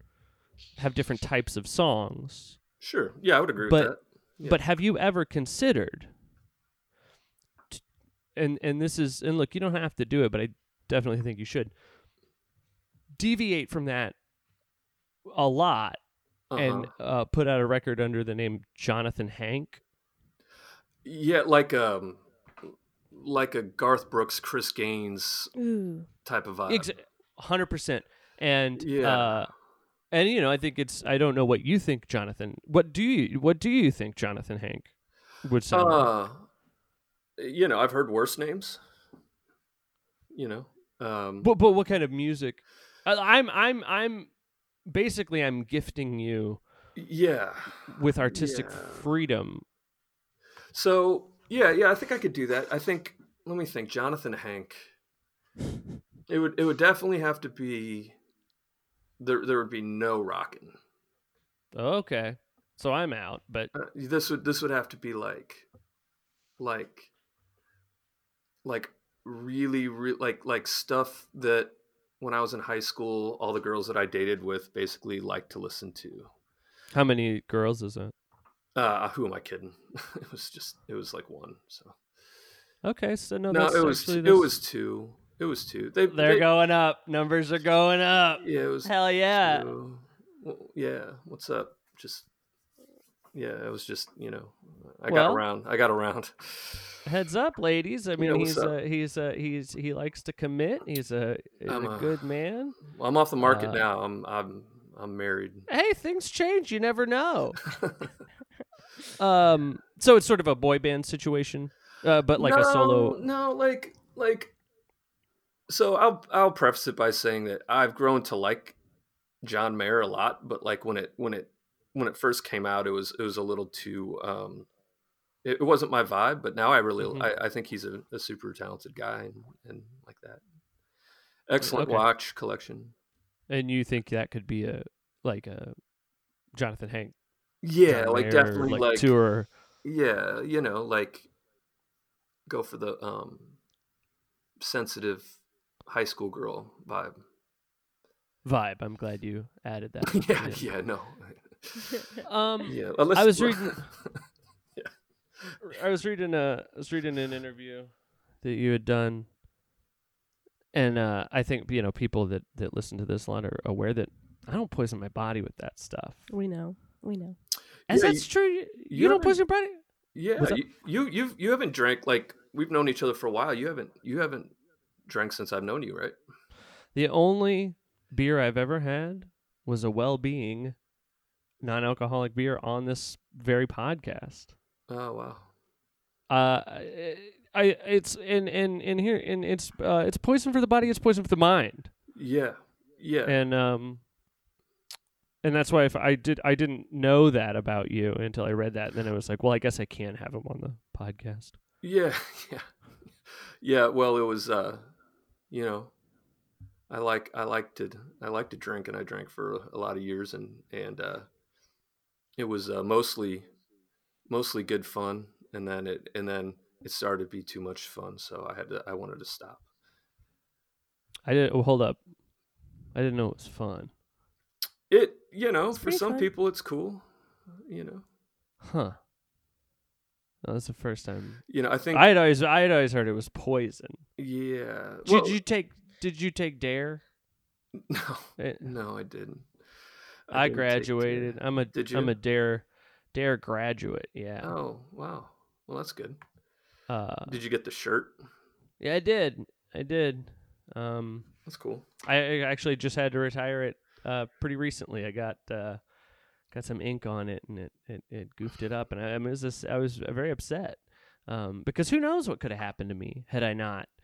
have different types of songs, Sure. Yeah, I would agree But- with Yeah. but have you ever considered? t- And and this is and look, you don't have to do it, but I definitely think you should deviate from that a lot that. and Uh-huh. uh, put out a record under the name Jonathan Hank. yeah, like um like a Garth Brooks, Chris Gaines Ooh. type of vibe. Uh, hundred percent. And Yeah. uh, and you know, I think it's I don't know what you think, Jonathan. What do you what do you think Jonathan Hank would sound like? Uh, you know, I've heard worse names. You know. Um But but what kind of music? I, I'm I'm I'm basically I'm gifting you yeah. with artistic Yeah. freedom. So yeah, yeah, I think I could do that. I think let me think, Jonathan Hank. It would it would definitely have to be there there would be no rocking. Okay, so I'm out. But Uh, this would this would have to be like like like really re- like like stuff that when I was in high school all the girls that I dated with basically liked to listen to. How many girls is that? Uh, who am I kidding? it was just it was like one. So Okay, so no, no, that's it was actually it this- was two. It was two. They They're they- going up. Numbers are going up. Yeah, it was Hell yeah. So, well, yeah. What's up? Just yeah. It was just you know. I Well- got around. I got around. Heads up, ladies. I mean, know, what's he's uh, he's uh, he's he likes to commit. He's a, a I'm a- good man. Well, I'm off the market Uh, now. I'm I'm I'm married. Hey, things change. You never know. Um, so it's sort of a boy band situation, uh, but like no, a solo. No, like like. So I'll I'll preface it by saying that I've grown to like John Mayer a lot, but like when it when it when it first came out, it was it was a little too. um it it wasn't my vibe, but now I really Mhm. I, I think he's a, a super talented guy and, and like that. Excellent Okay. watch collection. And you think that could be a like a Jonathan Hank? Yeah, John like Mayer, definitely like, tour. yeah, you know, like go for the um sensitive high school girl vibe. vibe. I'm glad you added that. yeah, yeah, no. Um, Yeah, unless was reading- I was reading a I was reading an interview that you had done, and uh, I think you know people that that listen to this a lot are aware that I don't poison my body with that stuff. We know. We know. As Yeah, that's true. You, you don't haven't- poison your body. Yeah, What's up? you, you you've you haven't drank like we've known each other for a while. You haven't you haven't drank since I've known you, right? The only beer I've ever had was a well-being non-alcoholic beer on this very podcast. Oh wow. uh i it's in in in here in it's uh it's poison for the body it's poison for the mind Yeah. Yeah. and um and that's why if i did i didn't know that about you until i read that and then i was like well i guess i can have him on the podcast Yeah, yeah, yeah. Well, it was, uh, you know, I like I like to I like to drink, and I drank for a lot of years, and and uh, it was uh, mostly mostly good fun, and then it and then it started to be too much fun, so I had to I wanted to stop. i did oh, hold up i didn't know it was fun It, you know, It's for pretty some fun. people it's cool, you know, huh no, that's the first time you know. I think i had always i had always heard it was poison yeah. did well, you take did you take dare No, Eh, no, I didn't. i, didn't take to- graduated i'm a Did i'm you? a dare dare graduate yeah Oh wow. Well, that's good. Oh. Uh, Did you get the shirt? yeah, I did. I did. Um, That's cool. I I actually just had to retire it uh, pretty recently. I got uh, got some ink on it, and it, it, it goofed it up, and I, I was this, I was very upset um, because who knows what could have happened to me had I not.